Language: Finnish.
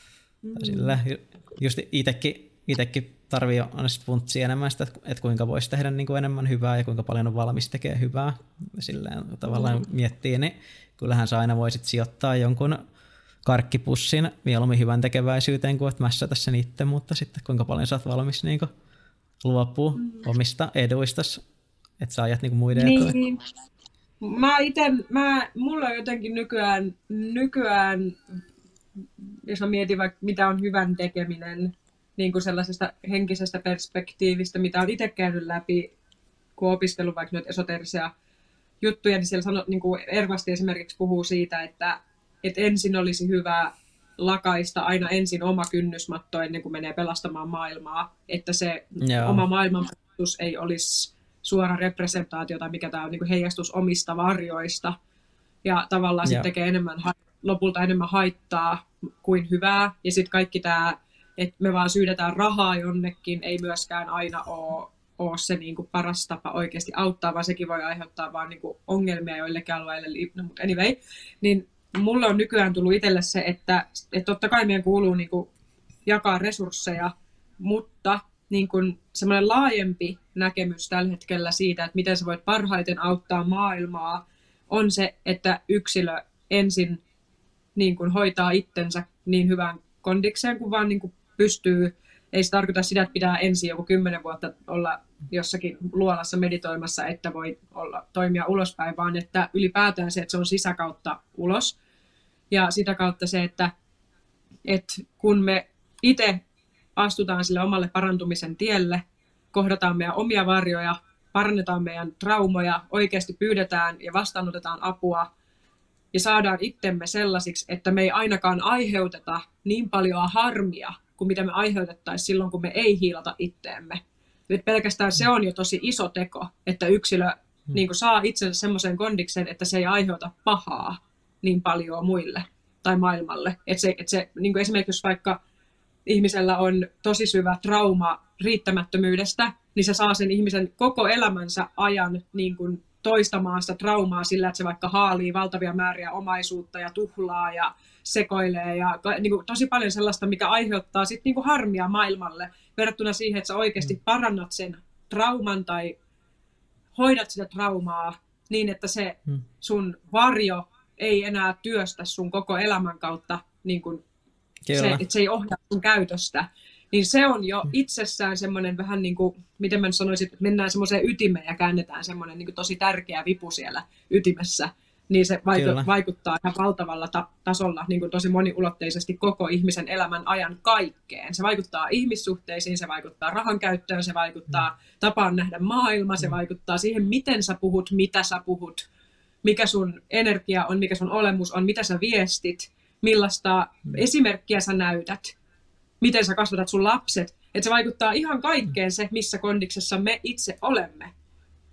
mm. sillä just itsekin, itsekin tarvii aina sitten funtsia enemmän sitä, että kuinka voisi tehdä niinku enemmän hyvää ja kuinka paljon on valmis tekemään hyvää. Silleen tavallaan mm. miettii, niin kyllähän sä aina voisit sijoittaa jonkun karkkipussin mieluummin hyvän tekeväisyyteen kuin että mässätä sen itse, mutta sitten kuinka paljon sä oot valmis niin kuin, luopua mm. omista eduista, että sä ajat niin kuin muiden niin. etuja. Mä ite, mä, mulla on jotenkin nykyään, nykyään, jos mä mietin vaikka mitä on hyvän tekeminen, niin kuin sellaisesta henkisestä perspektiivistä, mitä on itse käynyt läpi, kun opiskellut vaikka noita esoterisia juttuja, niin siellä sano, niin kuin Ervasti esimerkiksi puhuu siitä, että että ensin olisi hyvä lakaista aina ensin oma kynnysmatto ennen kuin menee pelastamaan maailmaa, että se Joo. oma maailmanpelastus ei olisi suora representaatio tai mikä tämä on niin kuin heijastus omista varjoista ja tavallaan sitten tekee enemmän, lopulta enemmän haittaa kuin hyvää ja sitten kaikki tämä, että me vaan syydetään rahaa jonnekin, ei myöskään aina ole ole se niin kuin paras tapa oikeasti auttaa, vaan sekin voi aiheuttaa vaan niin kuin ongelmia joillekin alueille. No, mutta anyway, niin mulle on nykyään tullut itselle se, että, että totta kai meidän kuuluu niin kuin jakaa resursseja, mutta niin kuin semmoinen laajempi näkemys tällä hetkellä siitä, että miten sä voit parhaiten auttaa maailmaa, on se, että yksilö ensin niin kuin hoitaa itsensä niin hyvään kondikseen kuin vaan niin kuin pystyy. Ei se tarkoita sitä, että pitää ensin joku kymmenen vuotta olla jossakin luolassa meditoimassa, että voi olla, toimia ulospäin, vaan että ylipäätään se, että se on sisäkautta ulos. Ja sitä kautta se, että, että kun me itse astutaan sille omalle parantumisen tielle, kohdataan meidän omia varjoja, parannetaan meidän traumoja, oikeasti pyydetään ja vastaanotetaan apua ja saadaan itsemme sellaisiksi, että me ei ainakaan aiheuteta niin paljon harmia kuin mitä me aiheutettaisiin silloin, kun me ei hiilata itteemme. Nyt pelkästään se on jo tosi iso teko, että yksilö hmm. niin saa itsensä semmoisen kondiksen, että se ei aiheuta pahaa niin paljon muille tai maailmalle. Että se, että se, niin kuin esimerkiksi jos vaikka ihmisellä on tosi syvä trauma riittämättömyydestä, niin se saa sen ihmisen koko elämänsä ajan niin kuin toistamaan sitä traumaa sillä, että se vaikka haalii valtavia määriä omaisuutta ja tuhlaa ja sekoilee ja niin kuin, tosi paljon sellaista, mikä aiheuttaa sit, niin kuin harmia maailmalle verrattuna siihen, että sä oikeasti mm. parannat sen trauman tai hoidat sitä traumaa niin, että se hmm. sun varjo ei enää työstä sun koko elämän kautta, niin kuin se, että se ei ohjaa sun käytöstä, niin se on jo hmm. itsessään semmoinen vähän niin kuin, miten mä sanoisin, että mennään semmoiseen ytimeen ja käännetään semmoinen niin tosi tärkeä vipu siellä ytimessä niin se vaiku- vaikuttaa ihan valtavalla ta- tasolla niin kuin tosi moniulotteisesti koko ihmisen elämän ajan kaikkeen. Se vaikuttaa ihmissuhteisiin, se vaikuttaa rahan käyttöön, se vaikuttaa mm. tapaan nähdä maailma, se mm. vaikuttaa siihen, miten sä puhut, mitä sä puhut, mikä sun energia on, mikä sun olemus on, mitä sä viestit, millaista mm. esimerkkiä sä näytät, miten sä kasvatat sun lapset. Että se vaikuttaa ihan kaikkeen se, missä kondiksessa me itse olemme